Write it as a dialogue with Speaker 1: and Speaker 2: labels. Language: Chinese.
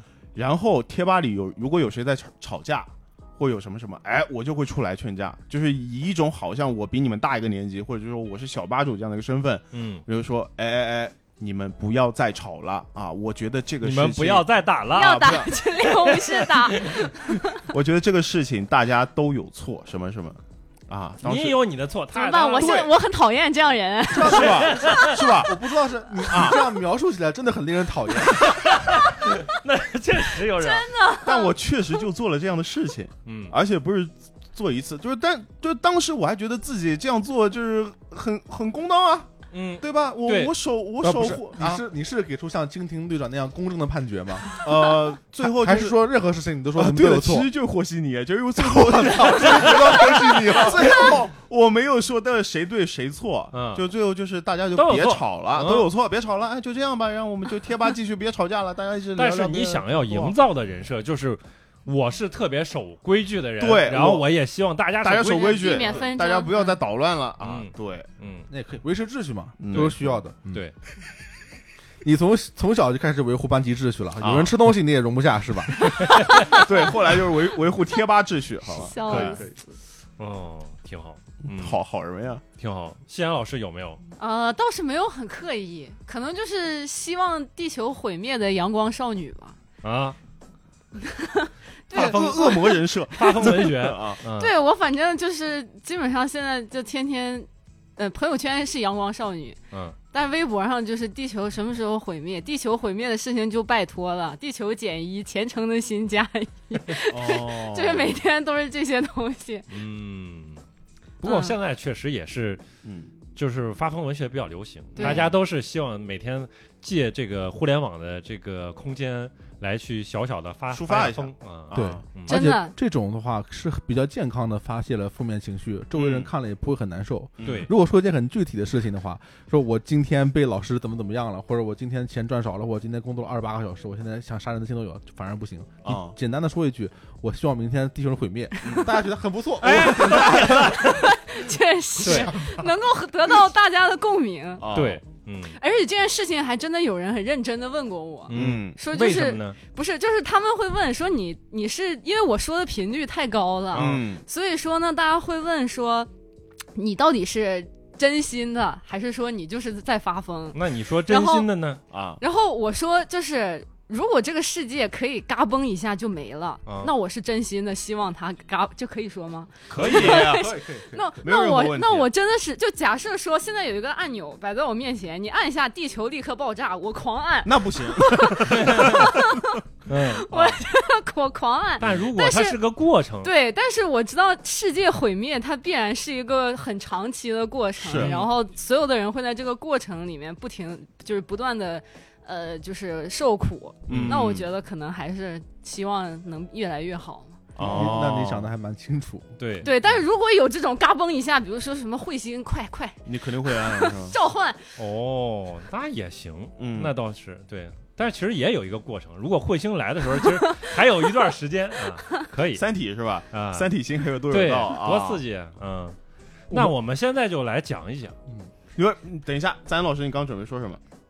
Speaker 1: 然后贴吧里有如果有谁在吵吵架。或有什么什么，哎，我就会出来劝架，就是以一种好像我比你们大一个年级，或者就是说我是小吧主这样的一个身份，
Speaker 2: 嗯，
Speaker 1: 比如说，哎哎哎，你们不要再吵了啊！我觉得这个
Speaker 2: 你
Speaker 1: 事
Speaker 2: 们不要
Speaker 1: 情，
Speaker 2: 再打了， 啊
Speaker 3: 要
Speaker 2: 不
Speaker 1: 啊
Speaker 3: 打就用是打，
Speaker 1: 我觉得这个事情大家都有错，什么什么啊？当
Speaker 2: 你
Speaker 1: 时
Speaker 2: 也有你的错，
Speaker 3: 怎
Speaker 2: 他
Speaker 3: 么办？我现在
Speaker 2: 对
Speaker 3: 我很讨厌这样 人，
Speaker 1: 是吧？是吧？
Speaker 4: 我不知道是啊你你这样描述起来真的很令人讨厌。
Speaker 2: 那确实有人，
Speaker 1: 但我确实就做了这样的事情，
Speaker 2: 嗯，
Speaker 1: 而且不是做一次，就是但就是当时我还觉得自己这样做就是很很公道啊，
Speaker 2: 嗯，
Speaker 1: 对吧？我
Speaker 2: 对
Speaker 1: 我守我
Speaker 4: 啊
Speaker 1: 守
Speaker 4: 不是
Speaker 1: 护
Speaker 4: 你
Speaker 1: 啊，
Speaker 4: 是你是给出像蜻蜓队长那样公正的判决 吗？
Speaker 1: 呃，最后就
Speaker 4: 还哦是说任何事情你都说
Speaker 1: 啊
Speaker 4: 你们
Speaker 1: 对
Speaker 4: 都
Speaker 1: 了，
Speaker 4: 有
Speaker 1: 其
Speaker 4: 错？
Speaker 1: 实就是和稀泥，就是因为最后
Speaker 4: 恭喜你 啊！
Speaker 1: 最后我没有说，但是谁对谁错，
Speaker 2: 嗯
Speaker 1: 就最后就是大家就
Speaker 2: 都有
Speaker 1: 别
Speaker 2: 错
Speaker 1: 吵了，
Speaker 2: 嗯
Speaker 1: 都有错，别吵了，哎，就这样吧，让我们就贴吧继续别吵架了，大家一直聊
Speaker 2: 但
Speaker 1: 聊
Speaker 2: 是
Speaker 1: 别
Speaker 2: 你
Speaker 1: 的
Speaker 2: 想要营造的人设就是。我是特别守规矩的人，
Speaker 1: 对
Speaker 2: 然后
Speaker 1: 我
Speaker 2: 我也希望大家
Speaker 1: 大家守
Speaker 2: 矩，
Speaker 1: 规矩
Speaker 3: 避免嗯纷，争
Speaker 1: 大家不要再捣乱了啊
Speaker 2: 嗯！
Speaker 1: 对，
Speaker 2: 嗯，
Speaker 4: 那也可以维持秩序嘛，
Speaker 1: 嗯
Speaker 4: 都是需要的。嗯
Speaker 2: 对，
Speaker 4: 你从从小就开始维护班级秩序了，
Speaker 2: 啊
Speaker 4: 有人吃东西你也容不下是吧？
Speaker 1: 对，后来就是维维护贴吧秩序，好吧？
Speaker 3: 笑
Speaker 1: 可以
Speaker 3: 死
Speaker 1: 可以，
Speaker 2: 哦，挺好，嗯，，
Speaker 1: 好好什么呀？
Speaker 2: 挺好。西安老师有没有？
Speaker 3: 呃，倒是没有很刻意，可能就是希望地球毁灭的阳光少女吧。
Speaker 2: 啊，
Speaker 3: 对
Speaker 1: 恶 恶魔人设
Speaker 2: 大风 文学，
Speaker 1: 啊，
Speaker 2: 嗯，
Speaker 3: 对我反正就是基本上现在就天天，呃，朋友圈是阳光少女，
Speaker 2: 嗯，
Speaker 3: 但微博上就是地球什么时候毁灭？地球毁灭的事情就拜托了，地球减一，虔诚的心加 一，
Speaker 1: 哦
Speaker 3: 就是每天都是这些东西。
Speaker 2: 嗯。不过现在确实也是，
Speaker 1: 嗯
Speaker 2: 就是发疯文学比较流行，
Speaker 3: 对
Speaker 2: 大家都是希望每天借这个互联网的这个空间来去小小的发
Speaker 1: 抒发一下
Speaker 2: 疯啊，
Speaker 4: 对
Speaker 1: 啊
Speaker 2: 嗯
Speaker 3: 真的
Speaker 4: 而且这种的话是比较健康的发泄了负面情绪，周围人
Speaker 2: 嗯
Speaker 4: 看了也不会很难受。
Speaker 1: 嗯
Speaker 2: 对
Speaker 4: 如果说一件很具体的事情的话，说我今天被老师怎么怎么样了，或者我今天钱赚少了，我今天工作了二十八个小时，我现在想杀人的心都有，反而不行。你
Speaker 1: 啊
Speaker 4: 简单的说一句，我希望明天地球人毁灭，大家觉得很不错。
Speaker 3: 确实
Speaker 2: 对
Speaker 3: 能够得到大家的共鸣，
Speaker 1: 啊
Speaker 2: 啊嗯对，，嗯
Speaker 3: 而且这件事情还真的有人很认真的问过我，
Speaker 2: 嗯，
Speaker 1: 嗯
Speaker 3: 说就
Speaker 2: 为什么
Speaker 3: 是
Speaker 2: 呢？
Speaker 3: 不是就是他们会问说你你是因为我说的频率太高了，
Speaker 1: 嗯
Speaker 3: 所以说呢，大家会问说，你到底是真心的，还是说你就是在发疯？
Speaker 2: 那你说真心的 呢？
Speaker 1: 啊，
Speaker 3: 然后我说，就是如果这个世界可以嘎嘣一下就没了，
Speaker 2: 啊
Speaker 3: 那我是真心的希望它嘎，这可以说吗？
Speaker 1: 可 以 啊，
Speaker 3: 那
Speaker 1: 没有
Speaker 3: 那
Speaker 1: 任何
Speaker 3: 我
Speaker 1: 问题
Speaker 3: 那我真的是，就假设说现在有一个按钮摆在我面前，你按一下，地球立刻爆炸，我狂按，
Speaker 1: 那不行，
Speaker 2: 嗯，
Speaker 3: 我狂按。
Speaker 2: 但如果它
Speaker 3: 但是
Speaker 2: 是个过程，
Speaker 3: 对，但是我知道世界毁灭它必然是一个很长期的过
Speaker 1: 是
Speaker 3: 程，然后所有的人会在这个过程里面不停，就是不断的，呃，就是受苦。
Speaker 2: 嗯
Speaker 3: 那我觉得可能还是希望能越来越好嘛。
Speaker 1: 哦
Speaker 4: 那你想的还蛮清楚。
Speaker 2: 对
Speaker 1: 嗯
Speaker 3: 对，但是如果有这种嘎嘣一下，比如说什么彗星，快快
Speaker 1: 你肯定会按是吧
Speaker 3: 召唤，
Speaker 2: 哦，那也行，
Speaker 1: 嗯
Speaker 2: 那倒是对。但是其实也有一个过程，如果彗星来的时候，其实还有一段时间啊，可以
Speaker 1: 三体是吧？
Speaker 2: 啊，
Speaker 1: 三体星还有多
Speaker 2: 对，
Speaker 1: 有道啊，
Speaker 2: 多刺激，嗯。那我们现在就来讲 一讲，
Speaker 1: 你说，等一下，赞恩老师，你刚准备说什么？